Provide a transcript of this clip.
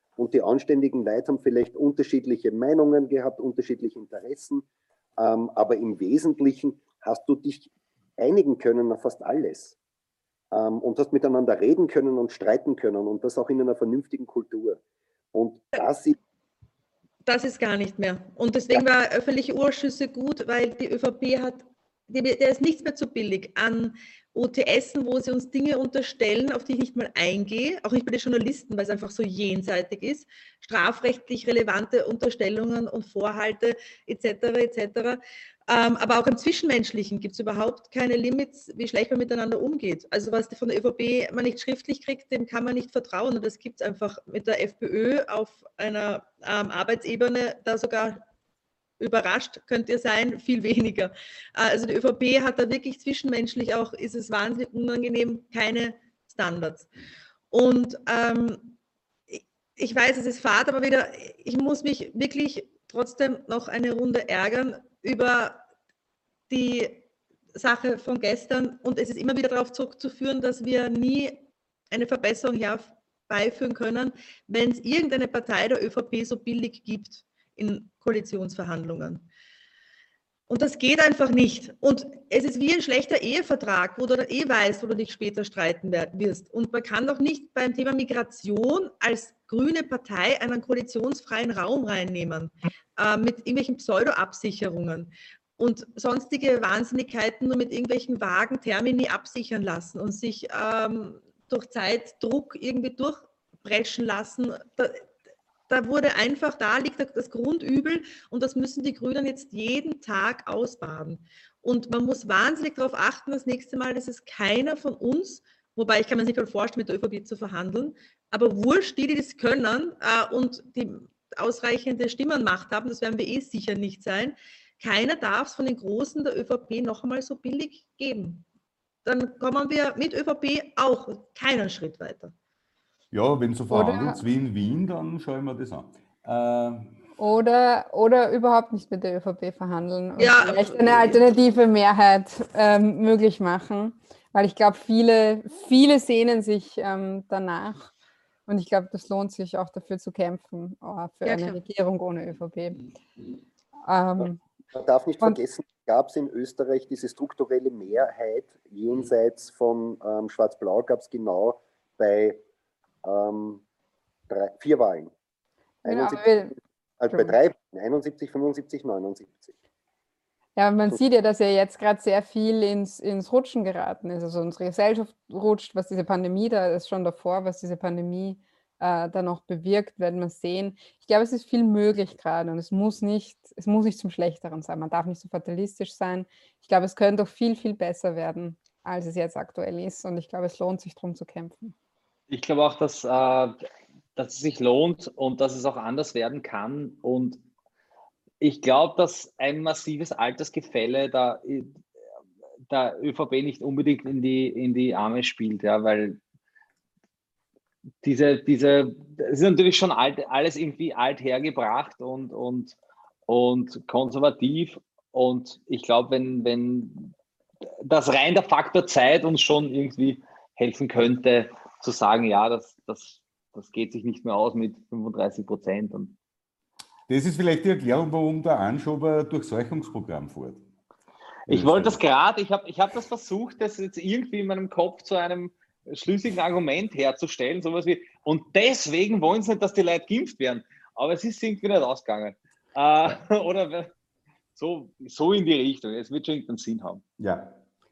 Und die anständigen Leute haben vielleicht unterschiedliche Meinungen gehabt, unterschiedliche Interessen. Ähm, aber im Wesentlichen hast du dich einigen können auf fast alles ähm, und hast miteinander reden können und streiten können und das auch in einer vernünftigen Kultur. Und das ist das ist gar nicht mehr. Und deswegen ja. war öffentliche Urschüsse gut, weil die ÖVP hat, der ist nichts mehr zu billig an OTS, wo sie uns Dinge unterstellen, auf die ich nicht mal eingehe, auch nicht bei den Journalisten, weil es einfach so jenseitig ist, strafrechtlich relevante Unterstellungen und Vorhalte etc. etc. Ähm, aber auch im Zwischenmenschlichen gibt es überhaupt keine Limits, wie schlecht man miteinander umgeht. Also was von der ÖVP man nicht schriftlich kriegt, dem kann man nicht vertrauen. Und das gibt es einfach mit der FPÖ auf einer ähm, Arbeitsebene da sogar überrascht könnt ihr sein, viel weniger. Also die ÖVP hat da wirklich zwischenmenschlich auch, ist es wahnsinnig unangenehm, keine Standards. Und ähm, ich weiß, es ist fad, aber wieder, ich muss mich wirklich trotzdem noch eine Runde ärgern über die Sache von gestern. Und es ist immer wieder darauf zurückzuführen, dass wir nie eine Verbesserung herbeiführen können, wenn es irgendeine Partei der ÖVP so billig gibt in Koalitionsverhandlungen. Und das geht einfach nicht. Und es ist wie ein schlechter Ehevertrag, wo du dann eh weißt, wo du dich später streiten wirst. Und man kann doch nicht beim Thema Migration als grüne Partei einen koalitionsfreien Raum reinnehmen äh, mit irgendwelchen Pseudo-Absicherungen und sonstige Wahnsinnigkeiten nur mit irgendwelchen vagen Termini absichern lassen und sich ähm, durch Zeitdruck irgendwie durchbrechen lassen. Da, wurde einfach, da liegt das Grundübel und das müssen die Grünen jetzt jeden Tag ausbaden. Und man muss wahnsinnig darauf achten, das nächste Mal, dass es keiner von uns, wobei ich kann mir nicht vorstellen, mit der ÖVP zu verhandeln, aber wurscht, die, die das können äh, und die ausreichende Stimmenmacht haben, das werden wir eh sicher nicht sein, keiner darf es von den Großen der ÖVP noch einmal so billig geben. Dann kommen wir mit ÖVP auch keinen Schritt weiter. Ja, wenn so verhandelt wie in Wien, dann schauen wir das an. Äh, oder, oder überhaupt nicht mit der ÖVP verhandeln und ja. vielleicht eine alternative Mehrheit ähm, möglich machen. Weil ich glaube, viele, viele sehnen sich ähm, danach. Und ich glaube, das lohnt sich auch dafür zu kämpfen, oh, für ja, eine klar. Regierung ohne ÖVP. Ähm, Man darf nicht vergessen, gab es in Österreich diese strukturelle Mehrheit jenseits von ähm, Schwarz-Blau, gab es genau bei ähm, drei, vier Wahlen. Genau, 71, also bei drei, 71, 75, 79. Ja, man sieht ja, dass ja jetzt gerade sehr viel ins, ins Rutschen geraten ist. Also unsere Gesellschaft rutscht, was diese Pandemie da ist, schon davor, was diese Pandemie äh, da noch bewirkt, werden wir sehen. Ich glaube, es ist viel möglich gerade und es muss nicht, es muss nicht zum Schlechteren sein. Man darf nicht so fatalistisch sein. Ich glaube, es könnte doch viel, viel besser werden, als es jetzt aktuell ist. Und ich glaube, es lohnt sich darum zu kämpfen. Ich glaube auch, dass, äh, dass es sich lohnt und dass es auch anders werden kann. Und ich glaube, dass ein massives Altersgefälle da der ÖVP nicht unbedingt in die, in die Arme spielt, ja, weil diese, diese, es ist natürlich schon alt, alles irgendwie alt hergebracht und, und, und konservativ. Und ich glaube, wenn, wenn das rein der Faktor Zeit uns schon irgendwie helfen könnte, zu sagen, ja, das, das, das geht sich nicht mehr aus mit 35 Prozent. Und das ist vielleicht die Erklärung, warum der Anschober Durchseuchungsprogramm fährt. Ich wollte das gerade, ich habe ich hab das versucht, das jetzt irgendwie in meinem Kopf zu einem schlüssigen Argument herzustellen, sowas wie, und deswegen wollen sie nicht, dass die Leute geimpft werden. Aber es ist irgendwie nicht ausgegangen. Äh, oder so, so in die Richtung. Es wird schon irgendeinen Sinn haben. Ja.